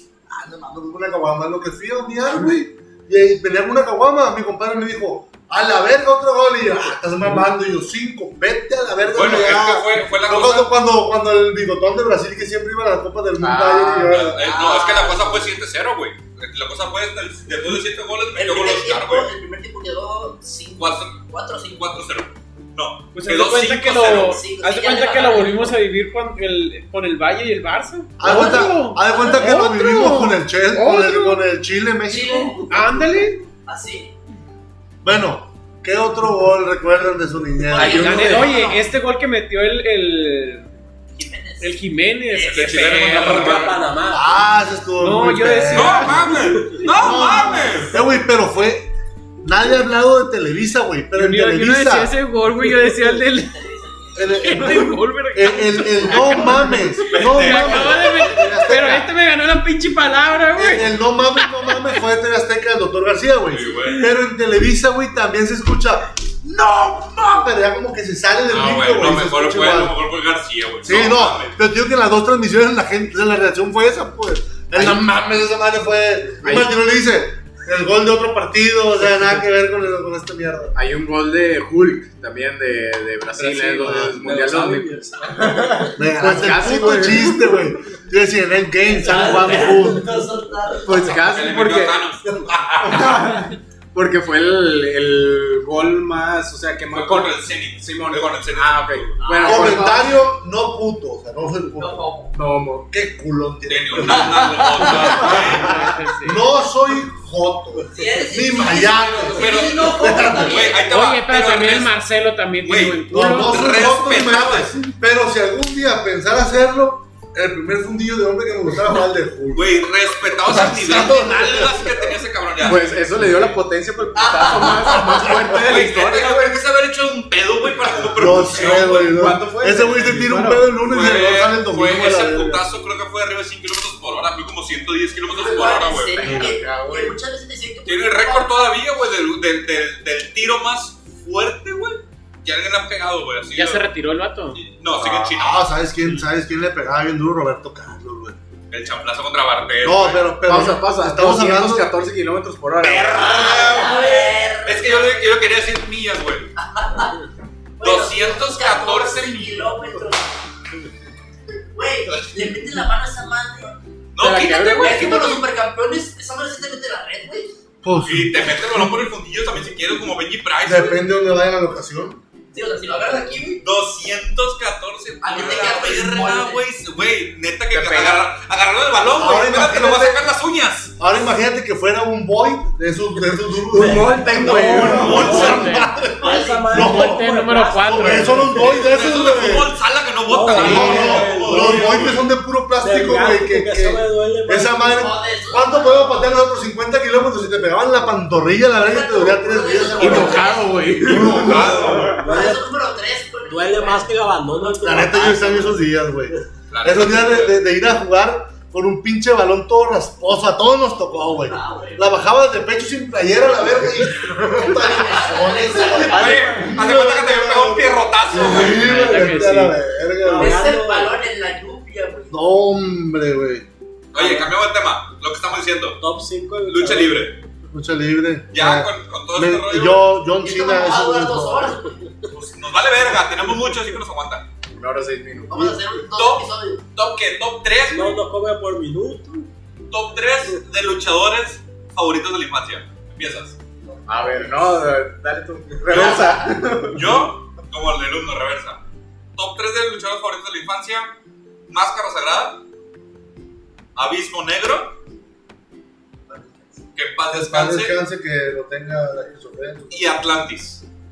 Ah, no mames, una caguama, lo que fui a odiar, güey. Y ahí venía con una caguama, mi compadre me dijo, a la verga otro gol. Y yo, "Ah, estás mamando, y yo, cinco, vete a la verga. Bueno, ya". es que fue, fue la Fue cosa. cuando, cuando, cuando el bigotón de Brasil que siempre iba a la Copa del Mundo Ah, ayer, y yo, Eh, no, es que la cosa fue 7-0, güey. La cosa fue hasta el- después de 7 goles, El metió gol primer, Oscar, tiempo, güey. el primer tiempo quedó 5 Cuatro- 4 5 4-0. No, Pues haz de quedó cuenta que 5-0. lo, Sí, haz sí, de ya cuenta le que lo bajaron. volvimos a vivir con el, con el Valle y el Barça. haz de Otro. cuenta, haz de cuenta que lo Otro. vivimos con el, Chel- con el, Otro. con el Chile, México. Chile, Ándale. así. Bueno, ¿qué otro gol recuerdan de su niñez? Ay, Yo no gané sé. hoy. Oye, este gol que metió el, el, Jiménez. el Jiménez. El qué chileno perro. contra Panamá. Panamá. Ah, eso estuvo No, muy yo feo. decía- ¡No mames! ¡No mames! Eh, güey, pero fue. Nadie ha hablado de Televisa, güey. Pero Yo en no- yo no decía Televisa. ese gol, güey. Yo decía el del. El, el- Este gol, verga. el- el- el no mames. No Me acaba de mames. meter- Pero este me ganó la pinche palabra, El, güey. el no mames, no mames fue de TV Azteca del doctor García, güey. Sí, güey. Pero en Televisa, güey, también se escucha. ¡No mames! Pero ya como que se sale del No, micro, güey, güey. no, se mejor escucha fue, igual. lo mejor fue García, güey. Sí, no. mames. Pero te digo que en las dos transmisiones la gente, la reacción fue esa, pues. El no mames, esa madre fue. Ahí. Martín le dice. El gol de otro partido, o sea, nada que ver con, el- con esta mierda. Hay un gol de Hulk también de, de Brasil, en ah, ah, el Mundial Pero sabe, 2000. güey, sabe. Me ganaste casi, el puto güey. chiste, güey. Yo decía, en el game, están jugando juntos. Soltar. Pues Se casi, le metió porque a Thanos. Porque fue el, el gol más, o sea, que más... Fue con el Zenit. Simón, Fue con con el Zenit. Ah, ok. Bueno, Comentario no puto, o sea, no soy No, puto. no. No, mo- Qué culón tiene. Tenía una- una- una- No soy joto. Si eres- Ni Miami. Pero- Sí, no, ¿cómo también? Güey, ahí te va, Oye, pero también el res- Marcelo también Güey, tiene buen No, culo. no soy joto ni Respetables. Miami. Pero si algún día pensara hacerlo, el primer fundillo de hombre que me gustaba fue el de Julio. Güey, respetados al nivel de nalgas que tenía ese cabrón ya. Pues eso le dio la potencia para el putazo más, más fuerte de la Güey, neta, historia, güey, güey. Tienes que haber hecho un pedo, güey, para que no No sé, percusión, güey. no. ¿Cuánto fue? Ese güey se tira un Bueno, pedo el lunes y el otro sale el Fue, fue domingo. a la ese verga. putazo, creo que fue arriba de 100 kilómetros por hora, fue como 110 Ah, kilómetros por hora, Igual, güey. sería que- Venga, güey. que muchas veces decían que- Tiene el récord todavía, güey, del, del, del, del tiro más fuerte, güey, que alguien le han pegado, güey. así Ya de- se retiró el vato. No, sigue en China. Ah, ¿sabes quién, ¿sabes quién le pegaba bien duro? Roberto Carlos, güey. El champlazo contra Bartel. No, pero, pero. Pausa, pausa. Estamos hablando. 14 kilómetros por hora. Perra, A Ah, güey. ver. Es que yo le, yo le quería decir millas, güey. Bueno, 214 millones. kilómetros. Güey, le meten la mano a esa madre. No, quítate, güey, Es como los quítate. supercampeones, esa madre se te mete la red, güey. Pues, Y te mete el balón por el fundillo también si quieres, como Benji Price. güey. depende de dónde vaya la locación. Sí, o sea, si lo agarras aquí, güey. 214 Ah, que te pura quedaste verga, molde. güey. Güey, neta que Te pega. agarra, agarró el balón, Ahora güey. Espérate, lo va a imagínate. sacar las uñas. Ahora imagínate que fuera un boy de esos, de esos duros. Un golpe, güey. No, Un no, golpe. madre. Esa madre No, fue Este como el número brazo, 4. Güey, Son los boys de Eso es esos, de güey. fútbol, sala que no bota. No, güey. no, Güey, los boys que son de puro del plástico, brazo, güey. Que, que eso me que duele más. esa madre. ¿Cuánto podemos patear nosotros? 50 kilómetros. Si te pegaban la pantorrilla, la verga te dolía tres días. Y güey. Enojado, güey. enojado, güey. Por Duele- eso número 3. Duele más que el abandono de tu La neta, papá. yo extraño esos días, güey. La neta, Esos días de, güey. de- de ir a jugar con un pinche balón todo rasposo. A todos nos tocó, güey. Ah, güey. La bajaba de pecho sin playera, la verga. Y... Puta, cojones, güey. Oye, haz de cuenta que te había pegado un Sí, pierrotazo, güey. güey, que vete a la sí. verga, güey. Es el balón en la lluvia, güey. No, hombre, güey. Oye, cambiamos de tema. Lo que estamos diciendo. Top 5 de Lucha libre. Lucha libre. Ya Ah, con, con todo me- este rollo. Yo, John Esto nos Cena. va a ese durar güey, dos no. horas, güey. pues, nos vale verga. Tenemos mucho, así que nos aguanta. Una hora seis minutos. Vamos a hacer un, dos Top. episodios. Top que top 3, No, no come por minuto. top 3 de luchadores favoritos de la infancia. Empiezas. A ver, no, dale tu reversa. Yo, como el alumno, reversa. Top 3 de luchadores favoritos de la infancia: Máscara Sagrada, Abismo Negro, Que en paz Más descanse, descanse que lo tenga la esquizofrenia. y Atlantis,